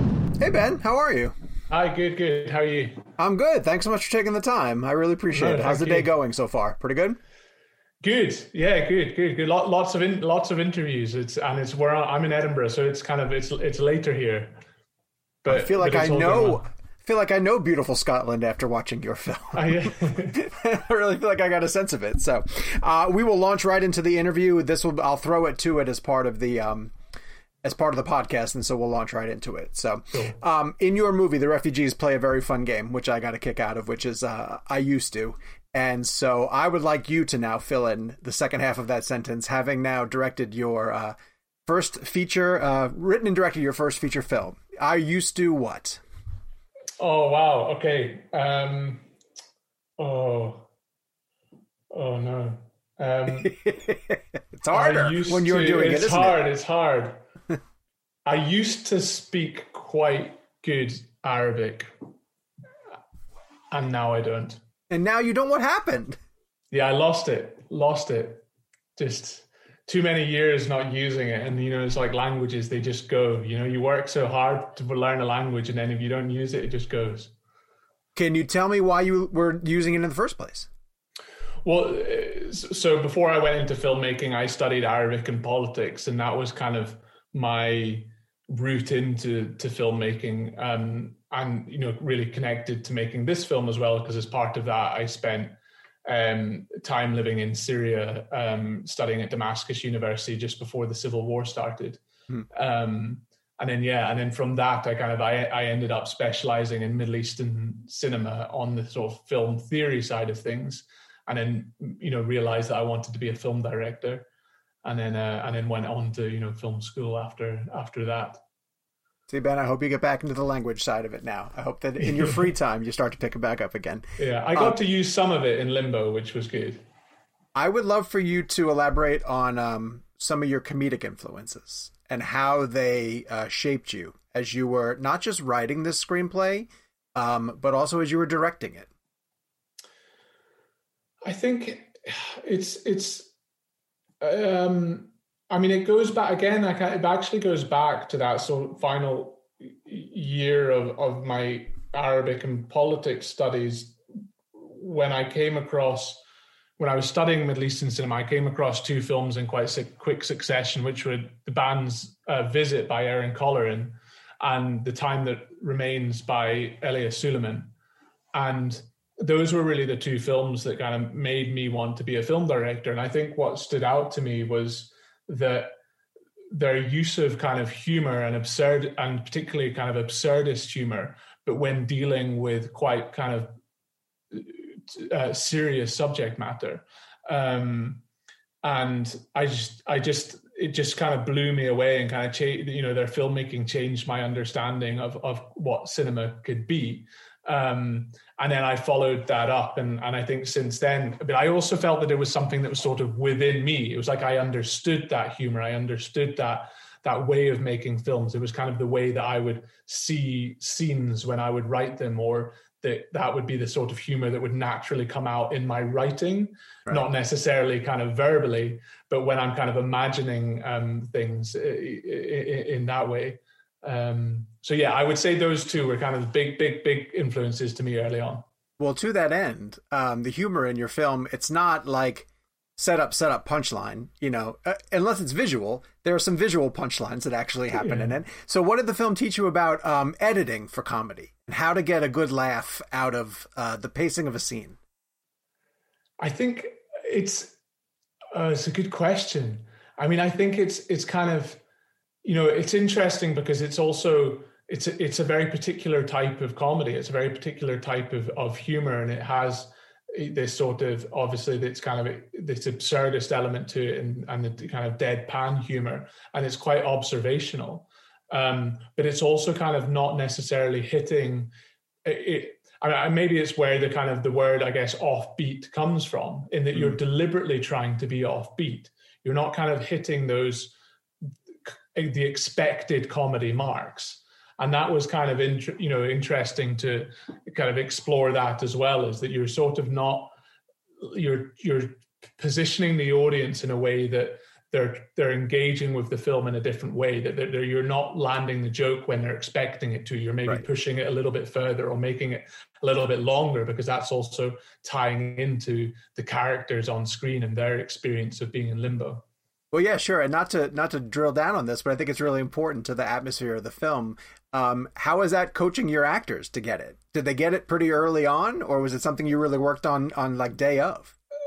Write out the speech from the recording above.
Hey Ben, how are you? Hi, good, good. How are you? I'm good. Thanks so much for taking the time. I really appreciate No, it. How's the day you. going so far? Pretty good. Good. Yeah, good, good, good. Lots of in, lots of interviews. It's and it's where I'm in Edinburgh, so it's kind of it's it's later here. But I feel like I it's all going know. feel like I know beautiful Scotland after watching your film. I, I really feel like I got a sense of it. So, uh, we will launch right into the interview. This will I'll throw it to it as part of the um, as part of the podcast, and so we'll launch right into it. So, um, in your movie, the refugees play a very fun game, which I got a kick out of, which is uh, I used to. And so I would like you to now fill in the second half of that sentence, having now directed your uh, first feature, uh, written and directed your first feature film. I used to what? oh wow. Okay. Um. Oh. Oh no. Um, it's harder when you're to- doing it, it's hard. it? It's hard. I used to speak quite good Arabic, and now I don't. And now you know what happened. Yeah, I lost it. Lost it. Just too many years not using it. And, you know, it's like languages, they just go. You know, you work so hard to learn a language, and then if you don't use it, it just goes. Can you tell me why you were using it in the first place? Well, uh, so before I went into filmmaking, I studied Arabic and politics, and that was kind of my route into to filmmaking. Um, and you know, really connected to making this film as well, because as part of that, I spent um, time living in Syria, um, studying at Damascus University just before the civil war started. Hmm. Um, and then yeah, and then from that, I kind of I, I ended up specializing in Middle Eastern cinema on the sort of film theory side of things and then you know realized that I wanted to be a film director, and then uh, and then went on to you know film school after after that. See, Ben, I hope you get back into the language side of it now. I hope that in your free time you start to pick it back up again. Yeah, I got Um, to use some of it in Limbo, which was good. I would love for you to elaborate on um, some of your comedic influences and how they uh, shaped you as you were not just writing this screenplay, um, but also as you were directing it. I think it's it's. Um, I mean, it goes back again. It actually goes back to that sort of final year of of my Arabic and politics studies when I came across when I was studying Middle Eastern cinema. I came across two films in quite quick succession, which were the band's uh, "Visit" by Eran Kolirin and "The Time That Remains" by Elias Suleiman, and those were really the two films that kind of made me want to be a film director. And I think what stood out to me was that their use of kind of humor and absurd, and particularly kind of absurdist humor, but when dealing with quite kind of uh, serious subject matter. Um, and I just, I just, it just kind of blew me away and kind of, cha- you know, their filmmaking changed my understanding of of what cinema could be. Um, and then I followed that up, and and I think since then, but I also felt that it was something that was sort of within me. It was like I understood that humor, I understood that that way of making films. It was kind of the way that I would see scenes when I would write them, or that that would be the sort of humor that would naturally come out in my writing, Right. not necessarily kind of verbally, but when I'm kind of imagining um, things i- i- i- in that way. Um, so yeah, I would say those two were kind of big, big, big influences to me early on. Well, to that end, um, the humor in your film, it's not like set up, set up, punchline. You know, uh, unless it's visual, there are some visual punchlines that actually happen yeah. in it. So, what did the film teach you about um, editing for comedy and how to get a good laugh out of uh, the pacing of a scene? I think it's uh, it's a good question. I mean, I think it's it's kind of you know it's interesting because it's also it's a, it's a very particular type of comedy. It's a very particular type of of humor, and it has this sort of obviously it's kind of this absurdist element to it and, and the kind of deadpan humor and it's quite observational um, but it's also kind of not necessarily hitting it, I mean, maybe it's where the kind of the word i guess offbeat comes from in that mm. you're deliberately trying to be offbeat you're not kind of hitting those the expected comedy marks. And that was kind of int- you know interesting to kind of explore that as well is that you're sort of not you're you're positioning the audience in a way that they're they're engaging with the film in a different way that they're, they're, you're not landing the joke when they're expecting it to. You're maybe right. pushing it a little bit further or making it a little bit longer because that's also tying into the characters on screen and their experience of being in limbo well, yeah, sure, and not to not to drill down on this, but I think it's really important to the atmosphere of the film. Um, how is that coaching your actors to get it? Did they get it pretty early on, or was it something you really worked on on like day of?